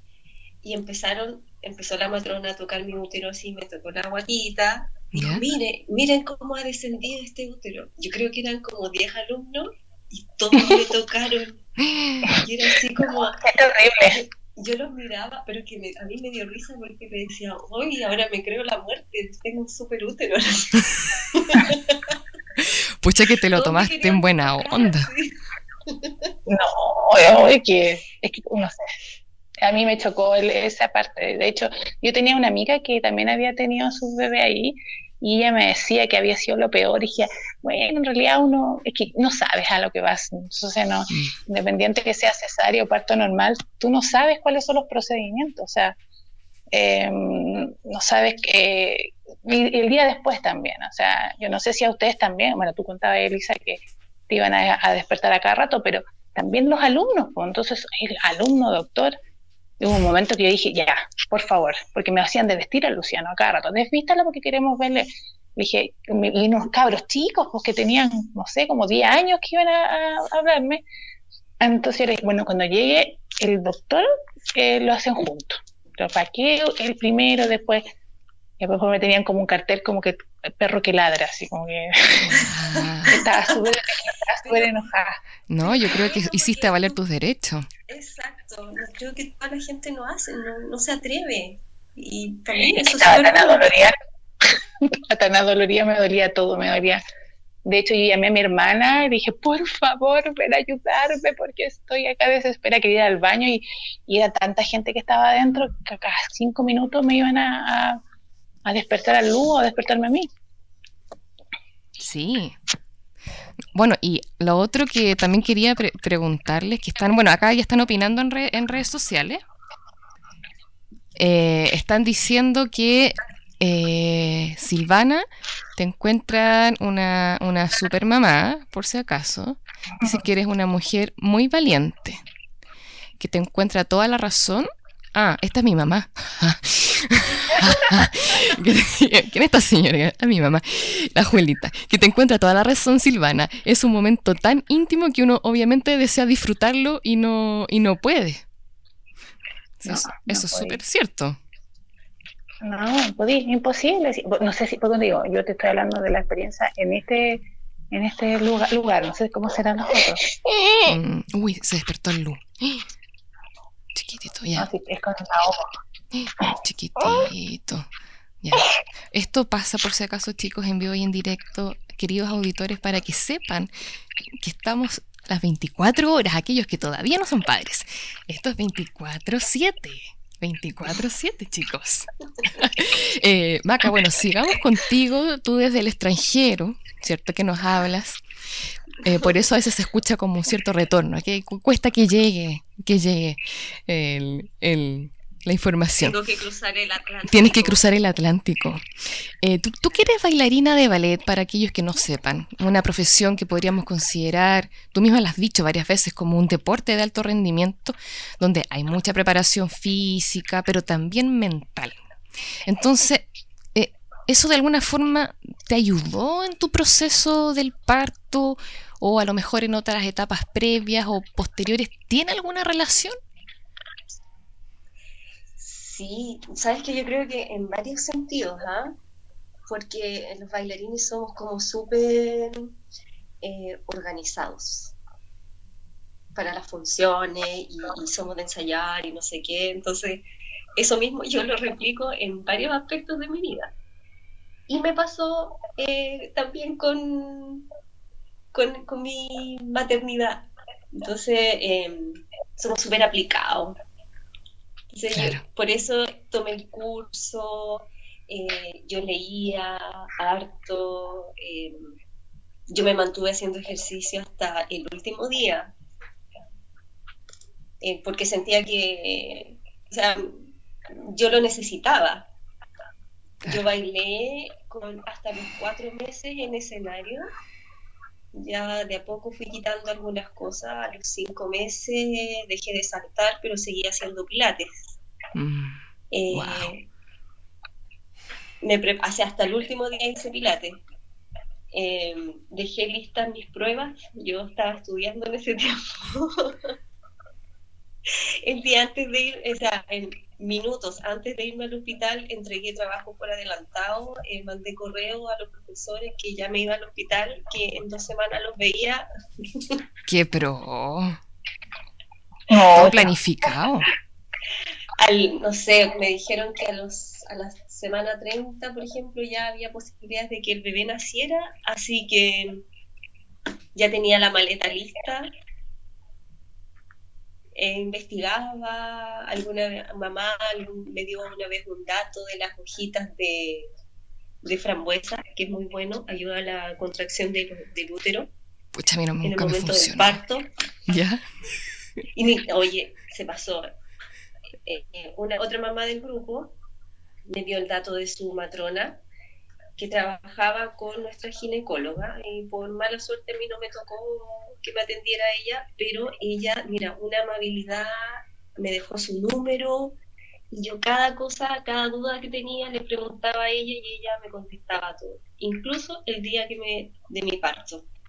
Y empezaron, empezó la matrona a tocar mi útero así, me tocó la guatita. Y mire, miren cómo ha descendido este útero. Yo creo que eran como 10 alumnos y todos me tocaron. Y era así como... Es horrible yo los miraba, pero que a mí me dio risa porque me decía, hoy ahora me creo la muerte, tengo un súper útero. Pucha que te lo tomaste en buena onda. No, es que, es que no sé. A mí me chocó esa parte. De hecho, yo tenía una amiga que también había tenido a su bebé ahí y ella me decía que había sido lo peor y dije, bueno, en realidad uno es que no sabes a lo que vas, entonces no, mm. independiente que sea cesárea o parto normal, tú no sabes cuáles son los procedimientos, o sea, em, no sabes que el día después también, o sea, yo no sé si a ustedes también, bueno, tú contabas, Elisa, que te iban a, a despertar a cada rato, pero también los alumnos, pues entonces el alumno doctor hubo un momento que yo dije, ya, por favor, porque me hacían de vestir a Luciano a rato, desvístalo porque queremos verle. Le dije, y unos cabros chicos, pues que tenían, no sé, como 10 años que iban a, hablarme. Entonces, bueno, cuando llegue el doctor, eh, lo hacen juntos. Lo paqueo, el primero, después, y después me tenían como un cartel como que perro que ladra, así como que ah. estaba súper enojada. No, yo creo que hiciste valer tus derechos. Exacto, creo que toda la gente no hace, no, se atreve. Y también eso estaba tan adolorida, tan adolorida, me dolía todo, me dolía. De hecho, yo llamé a mi hermana y dije, por favor, ven a ayudarme porque estoy acá desesperada, quería ir al baño y, y, era tanta gente que estaba adentro que a cada cinco minutos me iban a, a, despertar a Lu o a despertarme a mí. Sí, bueno, y lo otro que también quería preguntarles, que están, bueno, acá ya están opinando en, en redes sociales. Eh, están diciendo que eh, Silvana te encuentran una, una super mamá, por si acaso. Dice que eres una mujer muy valiente, que te encuentra toda la razón Ah, esta es mi mamá. ¿Quién es esta señora? A mi mamá, la Juelita. Que te encuentra toda la razón, Silvana. Es un momento tan íntimo que uno obviamente desea disfrutarlo y no, y no puede. eso, es súper cierto. No, imposible. No sé si, por digo, yo te estoy hablando de la experiencia en este en este lugar, lugar no sé cómo serán los otros. Mm, uy, se despertó el luz. Chiquitito, ya. Así es con la Chiquitito. Ya. Esto pasa por si acaso, chicos, en vivo y en directo, queridos auditores, para que sepan que estamos las 24 horas, aquellos que todavía no son padres. Esto es 24-7. 24-7, chicos. eh, Maca, bueno, sigamos contigo, tú desde el extranjero, ¿cierto? Que nos hablas. Eh, por eso a veces se escucha como un cierto retorno, que cuesta que llegue, que llegue el, el, la información. Tengo que cruzar el Atlántico. Tienes que cruzar el Atlántico. Eh, ¿tú, ¿tú, eres bailarina de ballet para aquellos que no sepan? Una profesión que podríamos considerar, tú misma lo has dicho varias veces, como un deporte de alto rendimiento, donde hay mucha preparación física, pero también mental. Entonces, ¿eso de alguna forma te ayudó en tu proceso del parto o a lo mejor en otras etapas previas o posteriores? ¿Tiene alguna relación? Sí, sabes que yo creo que en varios sentidos, ¿ah? Porque los bailarines somos como súper eh, organizados para las funciones y, y, somos de ensayar y no sé qué. Entonces, eso mismo yo lo replico en varios aspectos de mi vida. Y me pasó eh, también con, con, con, mi maternidad. Entonces, eh, somos súper aplicados claro. por eso tomé el curso, eh, yo leía harto, eh, yo me mantuve haciendo ejercicio hasta el último día, eh, porque sentía que, o sea, yo lo necesitaba. Yo bailé con hasta los cuatro meses en escenario ya de a poco fui quitando algunas cosas. A los cinco meses dejé de saltar, pero seguía haciendo pilates. Mm, eh, me hasta el último día hice pilates. Eh, dejé listas mis pruebas. Yo estaba estudiando en ese tiempo. el día antes de ir, o sea, en minutos antes de irme al hospital, entregué trabajo por adelantado, eh, mandé correo a los profesores que ya me iba al hospital, que en dos semanas los veía. ¡Qué pro! Todo planificado. Al, no sé, me dijeron que a, los, a la semana 30, por ejemplo, ya había posibilidades de que el bebé naciera, así que ya tenía la maleta lista eh, investigaba, alguna mamá me dio una vez un dato de las hojitas de, de frambuesa, que es muy bueno, ayuda a la contracción del, del útero. Pucha, en el momento del parto. ¿Ya? Y oye, se pasó. Eh, una, otra mamá del grupo me dio el dato de su matrona que trabajaba con nuestra ginecóloga y por mala suerte a mí no me tocó que me atendiera ella, pero ella, mira, una amabilidad, me dejó su número y yo cada cosa, cada duda que tenía le preguntaba a ella y ella me contestaba todo, incluso el día que me de mi parto.